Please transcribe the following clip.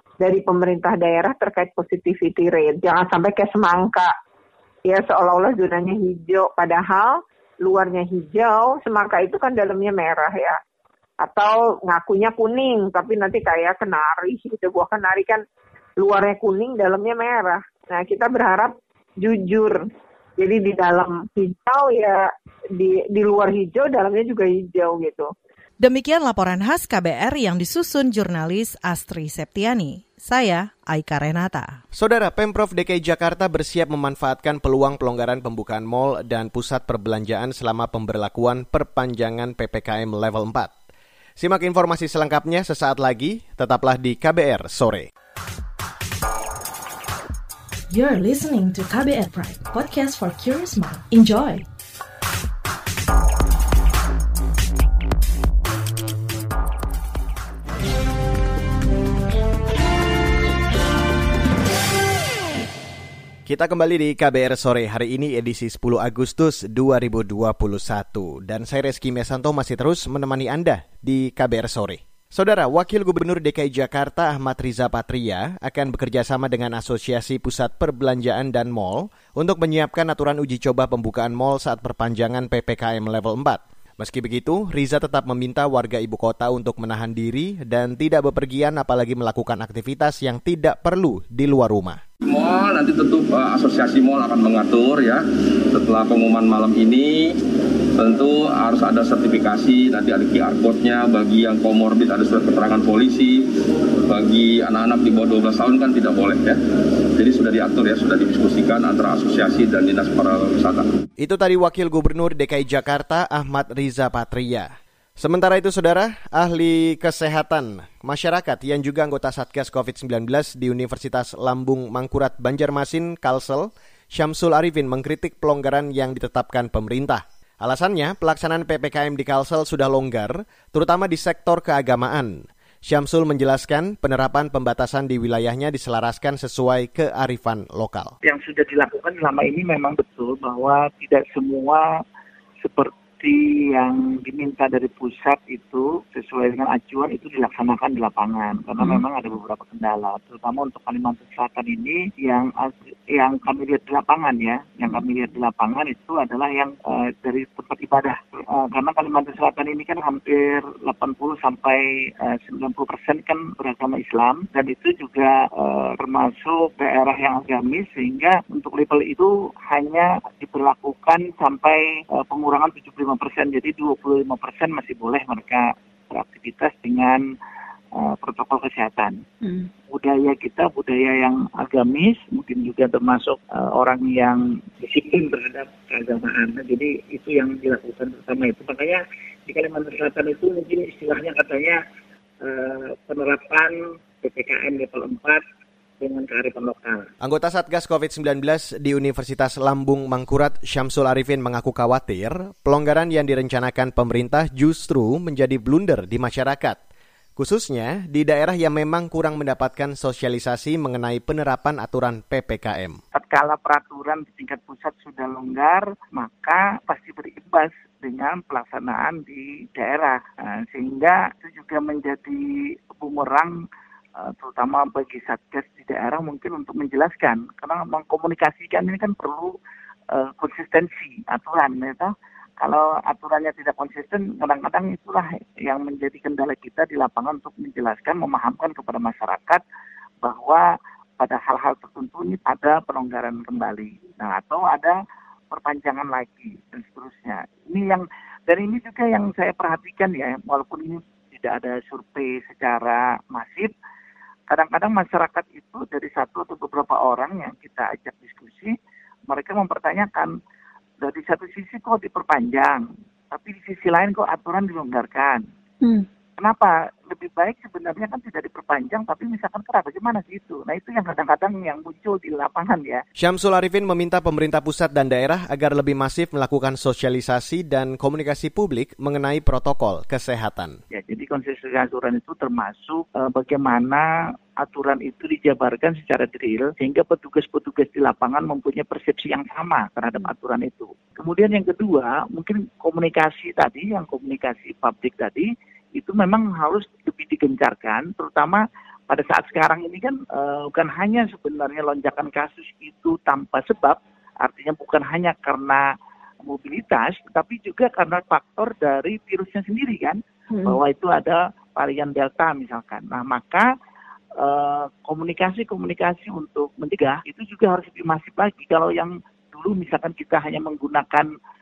dari pemerintah daerah terkait positivity rate. Jangan sampai kayak semangka, ya seolah-olah zonanya hijau, padahal luarnya hijau, semangka itu kan dalamnya merah ya. Atau ngakunya kuning, tapi nanti kayak kenari, gitu. Buah kenari kan luarnya kuning, dalamnya merah. Nah, kita berharap jujur. Jadi di dalam hijau ya, di, di luar hijau, dalamnya juga hijau gitu. Demikian laporan khas KBR yang disusun jurnalis Astri Septiani. Saya Aika Renata. Saudara Pemprov DKI Jakarta bersiap memanfaatkan peluang pelonggaran pembukaan mal dan pusat perbelanjaan selama pemberlakuan perpanjangan PPKM level 4. Simak informasi selengkapnya sesaat lagi, tetaplah di KBR sore. You're listening to KBR Pride, podcast for curious mind. Enjoy. Kita kembali di KBR sore hari ini edisi 10 Agustus 2021 dan saya Reski Mesanto masih terus menemani Anda di KBR sore. Saudara, Wakil Gubernur DKI Jakarta Ahmad Riza Patria akan bekerja sama dengan Asosiasi Pusat Perbelanjaan dan Mall untuk menyiapkan aturan uji coba pembukaan mall saat perpanjangan PPKM level 4. Meski begitu, Riza tetap meminta warga ibu kota untuk menahan diri dan tidak bepergian apalagi melakukan aktivitas yang tidak perlu di luar rumah. Mall nanti tentu uh, asosiasi mall akan mengatur ya setelah pengumuman malam ini tentu harus ada sertifikasi nanti ada QR code-nya. Bagi yang komorbid ada surat keterangan polisi. Bagi anak-anak di bawah 12 tahun kan tidak boleh ya. Jadi sudah diatur ya. Sudah didiskusikan antara asosiasi dan dinas pariwisata. Itu tadi wakil gubernur DKI Jakarta Ahmad Riza Patria. Sementara itu, saudara, ahli kesehatan masyarakat yang juga anggota Satgas COVID-19 di Universitas Lambung Mangkurat Banjarmasin, Kalsel, Syamsul Arifin mengkritik pelonggaran yang ditetapkan pemerintah. Alasannya, pelaksanaan PPKM di Kalsel sudah longgar, terutama di sektor keagamaan. Syamsul menjelaskan penerapan pembatasan di wilayahnya diselaraskan sesuai kearifan lokal. Yang sudah dilakukan selama ini memang betul bahwa tidak semua seperti yang diminta dari pusat itu sesuai dengan acuan itu dilaksanakan di lapangan. Karena hmm. memang ada beberapa kendala terutama untuk Kalimantan Selatan ini yang yang kami lihat di lapangan ya. Yang kami lihat di lapangan itu adalah yang uh, dari tempat ibadah. Uh, karena Kalimantan Selatan ini kan hampir 80 sampai uh, 90 persen kan beragama Islam. Dan itu juga uh, termasuk daerah yang agamis sehingga untuk level itu hanya diberlakukan sampai uh, pengurangan 75 persen, jadi 25 persen masih boleh mereka beraktivitas dengan uh, protokol kesehatan. Hmm. Budaya kita budaya yang agamis, mungkin juga termasuk uh, orang yang disiplin terhadap keagamaan. Nah, jadi itu yang dilakukan pertama itu. Makanya di Kalimantan Selatan itu mungkin istilahnya katanya uh, penerapan PPKM level 4 dengan kearifan lokal. Anggota Satgas COVID-19 di Universitas Lambung Mangkurat Syamsul Arifin mengaku khawatir pelonggaran yang direncanakan pemerintah justru menjadi blunder di masyarakat. Khususnya di daerah yang memang kurang mendapatkan sosialisasi mengenai penerapan aturan PPKM. Tatkala peraturan di tingkat pusat sudah longgar, maka pasti berimbas dengan pelaksanaan di daerah. Nah, sehingga itu juga menjadi bumerang terutama bagi satgas di daerah mungkin untuk menjelaskan. Karena mengkomunikasikan ini kan perlu uh, konsistensi aturan ya kalau aturannya tidak konsisten kadang-kadang itulah yang menjadi kendala kita di lapangan untuk menjelaskan memahamkan kepada masyarakat bahwa pada hal-hal tertentu ini ada pelonggaran kembali. Nah atau ada perpanjangan lagi dan seterusnya. Ini yang dan ini juga yang saya perhatikan ya walaupun ini tidak ada survei secara masif kadang-kadang masyarakat itu dari satu atau beberapa orang yang kita ajak diskusi, mereka mempertanyakan dari satu sisi kok diperpanjang, tapi di sisi lain kok aturan dilonggarkan. Hmm. Kenapa? Lebih baik sebenarnya kan tidak diperpanjang, tapi misalkan kerap bagaimana sih itu? Nah itu yang kadang-kadang yang muncul di lapangan ya. Syamsul Arifin meminta pemerintah pusat dan daerah agar lebih masif melakukan sosialisasi dan komunikasi publik mengenai protokol kesehatan. Ya, jadi konsistensi aturan itu termasuk uh, bagaimana aturan itu dijabarkan secara drill sehingga petugas-petugas di lapangan mempunyai persepsi yang sama terhadap aturan itu. Kemudian yang kedua, mungkin komunikasi tadi, yang komunikasi publik tadi, itu memang harus lebih digencarkan, terutama pada saat sekarang ini kan uh, bukan hanya sebenarnya lonjakan kasus itu tanpa sebab, artinya bukan hanya karena mobilitas, tapi juga karena faktor dari virusnya sendiri kan, hmm. bahwa itu ada varian delta misalkan. Nah maka uh, komunikasi-komunikasi untuk mencegah itu juga harus lebih masif lagi. Kalau yang dulu misalkan kita hanya menggunakan